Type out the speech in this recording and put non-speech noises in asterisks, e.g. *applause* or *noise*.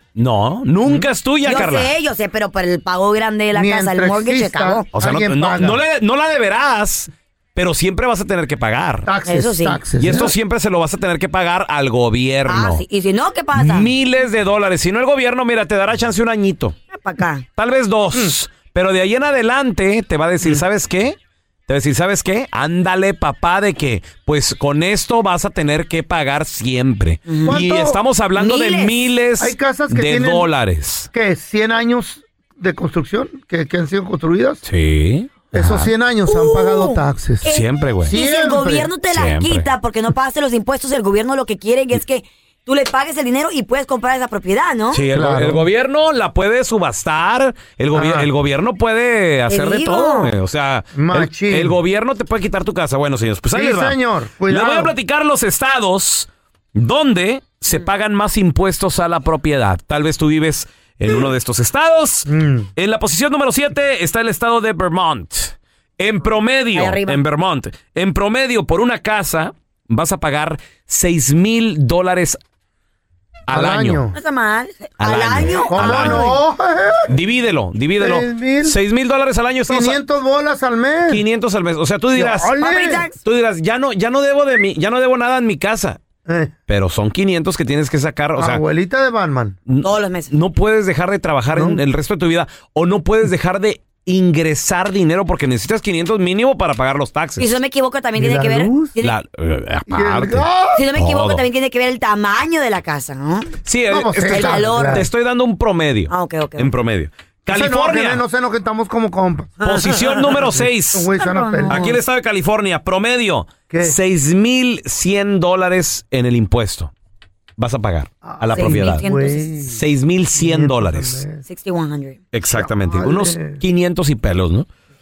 No, nunca es tuya, ¿Mm? yo Carla. sé, yo sé, pero por el pago grande de la casa, el mortgage se acabó. O sea, no, no- no le- no la deberás, pero siempre vas a tener que pagar. Taxes, Eso sí. taxes, y esto ¿no? siempre se lo vas a tener que pagar al gobierno. Ah, Sí, Y si no, ¿qué pasa? Miles de dólares. Si no, el gobierno, mira, te dará chance un añito. Para acá. Tal vez dos. Mm. Pero de ahí en adelante te va a decir, ¿sabes qué? Te va a decir, ¿sabes qué? Ándale, papá, de que, pues con esto vas a tener que pagar siempre. Y Mm. ¿Cuánto? estamos hablando de miles Hay casas que de tienen, dólares. ¿Qué? ¿100 años de construcción que, que han sido construidas? Sí. Esos Ajá. 100 años han pagado taxes. Eh, Siempre, güey. Y si el gobierno te la Siempre. quita porque no pagaste los impuestos, el gobierno lo que quiere es que tú le pagues el dinero y puedes comprar esa propiedad, ¿no? Sí, el, el gobierno la puede subastar, el, gobier- el gobierno puede hacer de digo. todo, güey. o sea, el, el gobierno te puede quitar tu casa. Bueno, señores, pues ahí Sí, les va. señor, Les cuidado. voy a platicar los estados donde se Mm. pagan más impuestos a la propiedad. Tal vez tú vives en uno de estos estados. Mm. En la posición número 7 está el estado de Vermont. En promedio, Ahí arriba. en Vermont, en promedio por una casa vas a pagar 6 mil dólares al, año. No está mal. Al Al año. año. ¿Cómo Al año. no? Divídelo, divídelo. Seis mil. 6 mil dólares al año. Estamos 500 bolas al mes. 500 al mes. O sea, tú dirás, ¡Ole! Property tax. tú dirás, ya no, ya no debo de mi, ya no debo nada en mi casa. Pero son 500 que tienes que sacar. O sea, Eh. Abuelita de Batman. Todos los meses. No puedes dejar de trabajar en el resto de tu vida o no puedes dejar de ingresar dinero porque necesitas 500 mínimo para pagar los taxes. Y si no me equivoco, también ¿Y tiene la que ver. luz? tiene- La- eh, aparte. si no me equivoco, Todo. también tiene que ver el tamaño de la casa, ¿no? Sí, eh, Vamos, es que el te- valor. te estoy dando un promedio. Ah, ok, ok. En promedio. California. No sé, no que estamos como compas. *laughs* Ah. Posición número 6. Güey, son apenas. Aquí el estado de California, promedio, 6.100 dólares en el impuesto. Vas a pagar a la propiedad. 6,100. 6.100 dólares. 6100. Exactamente. Unos 500 y pelos, ¿no?